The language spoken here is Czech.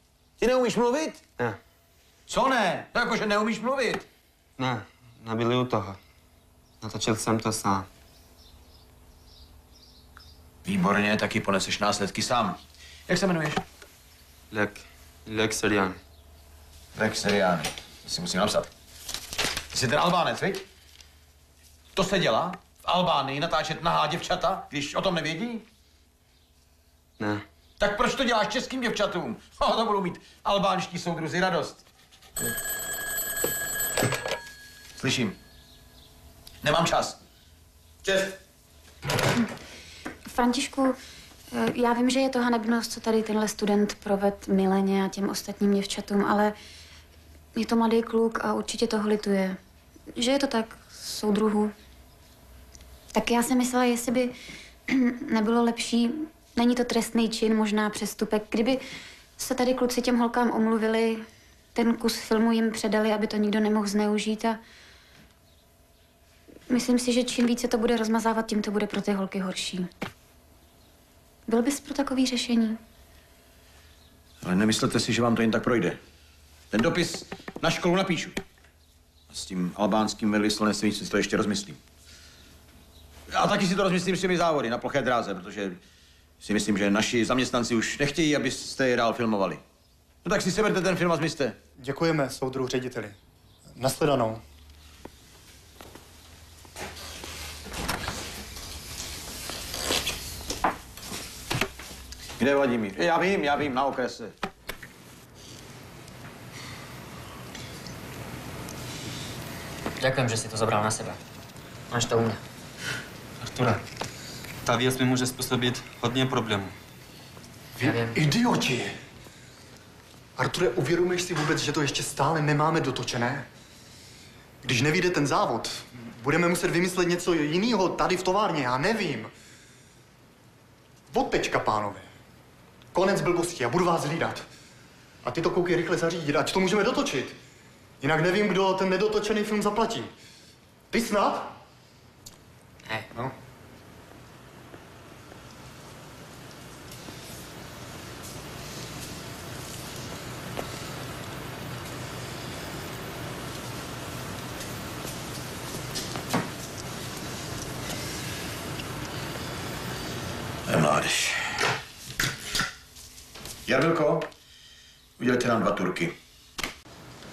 Ty neumíš mluvit? Ne. Co ne? No jakože neumíš mluvit. Ne, nebyli u toho. Natočil jsem to sám. Výborně, taky poneseš následky sám. Jak se jmenuješ? Lek. Lek Serian. Rex Seriány. To si musím napsat. Ty jsi ten Albánec, viď? To se dělá? V Albánii natáčet nahá děvčata, když o tom nevědí? Ne. Tak proč to děláš českým děvčatům? O, to budou mít albánští soudruzi radost. Slyším. Nemám čas. Čest. Františku, eh, já vím, že je to hanebnost, co tady tenhle student proved Mileně a těm ostatním děvčatům, ale je to mladý kluk a určitě toho lituje. Že je to tak, soudruhu. Tak já jsem myslela, jestli by nebylo lepší, není to trestný čin, možná přestupek, kdyby se tady kluci těm holkám omluvili, ten kus filmu jim předali, aby to nikdo nemohl zneužít a myslím si, že čím více to bude rozmazávat, tím to bude pro ty holky horší. Byl bys pro takový řešení? Ale nemyslete si, že vám to jen tak projde. Ten dopis na školu napíšu. A s tím albánským velvyslanectvím si to ještě rozmyslím. A taky si to rozmyslím s těmi závody na ploché dráze, protože si myslím, že naši zaměstnanci už nechtějí, abyste je dál filmovali. No tak si seberte ten film a zmizte. Děkujeme, soudruh řediteli. Nasledanou. Kde je Vladimír? Já vím, já vím, na okrese. Ďakujem, že si to zobral na sebe. Máš to u mě. Artura, ta věc mi může způsobit hodně problémů. Vy idioti! Arture, uvědomuješ si vůbec, že to ještě stále nemáme dotočené? Když nevíde ten závod, budeme muset vymyslet něco jiného tady v továrně, já nevím. Od teďka, pánové. Konec blbosti, já budu vás hlídat. A ty to koukej rychle zařídit, ať to můžeme dotočit. Jinak nevím, kdo ten nedotočený film zaplatí. Ty snad? Ne. No. Mládež. Jarmilko, udělejte nám dva turky.